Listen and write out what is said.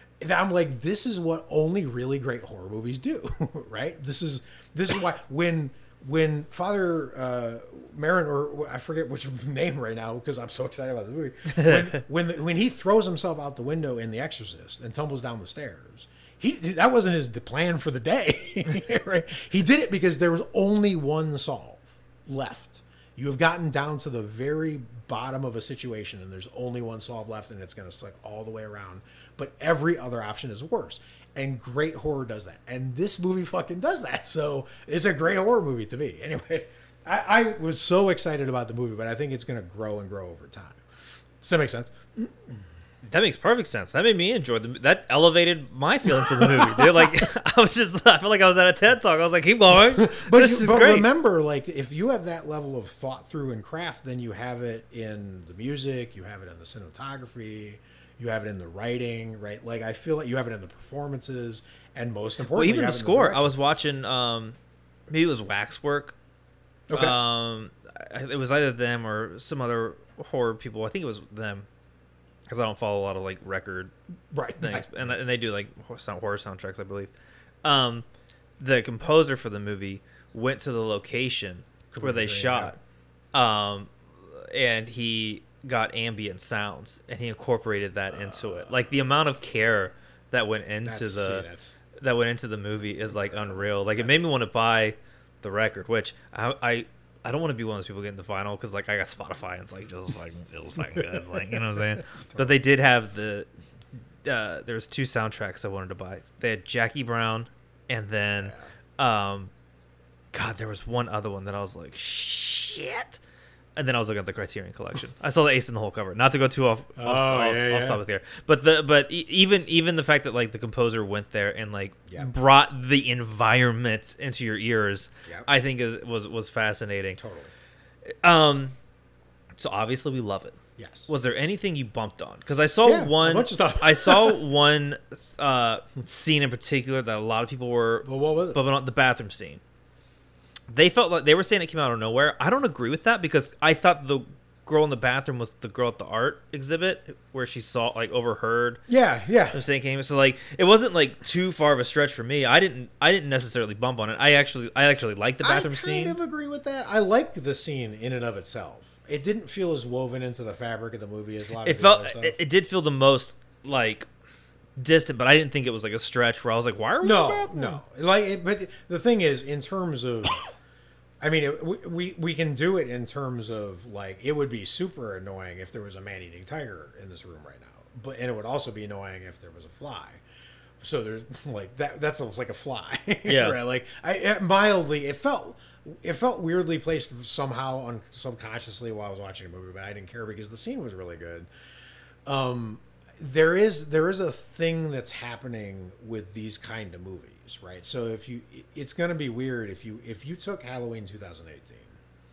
I'm like, this is what only really great horror movies do, right? This is this is why when when Father uh, Merrin, or I forget which name right now because I'm so excited about the movie, when when, the, when he throws himself out the window in The Exorcist and tumbles down the stairs, he that wasn't his the plan for the day, right? He did it because there was only one solve left. You have gotten down to the very bottom of a situation, and there's only one solve left, and it's going to suck all the way around. But every other option is worse. And great horror does that. And this movie fucking does that. So it's a great horror movie to me. Anyway, I, I was so excited about the movie, but I think it's going to grow and grow over time. Does that make sense? That makes perfect sense. That made me enjoy the. That elevated my feelings of the movie. Dude, like I was just, I felt like I was at a TED talk. I was like, keep going. But, this you- is but great. remember, like if you have that level of thought through and craft, then you have it in the music, you have it in the cinematography, you have it in the writing, right? Like I feel like you have it in the performances, and most well, even you the have it in score. I was watching. um Maybe it was Waxwork. okay. Um, it was either them or some other horror people. I think it was them, because I don't follow a lot of like record right. things, and, and they do like sound, horror soundtracks, I believe. Um, the composer for the movie went to the location where they shot, um, and he got ambient sounds and he incorporated that into it. Like the amount of care that went into the that went into the movie is like unreal. Like it made me want to buy the record, which I I, I don't want to be one of those people getting the vinyl because like I got Spotify and it's like just like it was fucking good, like you know what I'm saying. But they did have the uh, there was two soundtracks I wanted to buy. They had Jackie Brown and then um, God, there was one other one that I was like shit. And then I was looking at the Criterion Collection. I saw the Ace in the Hole cover. Not to go too off off, Oh, off, yeah, off yeah. topic there, but the but e- even even the fact that like the composer went there and like Yeah. brought the environment into your ears, Yep. I think is, was was fascinating. totally Um, so obviously we love it. yes. Was there anything you bumped on? Because I saw Yeah, a one. bunch of stuff. I saw one uh, scene in particular that a lot of people were well, what was it? bumping on the bathroom scene. They felt like they were saying it came out of nowhere. I don't agree with that because I thought the girl in the bathroom was the girl at the art exhibit where she saw like overheard yeah, yeah. I'm saying came so like it wasn't like too far of a stretch for me. I didn't I didn't necessarily bump on it. I actually I actually liked the bathroom scene. I kind scene. of agree with that. I like the scene in and of itself. It didn't feel as woven into the fabric of the movie as a lot of it the felt other stuff. it, it did feel the most like distant, but I didn't think it was like a stretch where I was like, why are we no, no. Like, it, but the thing is, in terms of, I mean, it, we- we can do it in terms of like it would be super annoying if there was a man-eating tiger in this room right now, but and it would also be annoying if there was a fly. So there's like that. That's like a fly. Yeah. right? Like I it mildly, it felt. It felt weirdly placed somehow on subconsciously while I was watching the movie, but I didn't care because the scene was really good um, there is there is a thing that's happening with these kind of movies, right? So if you, it's going to be weird if you if you took Halloween 2018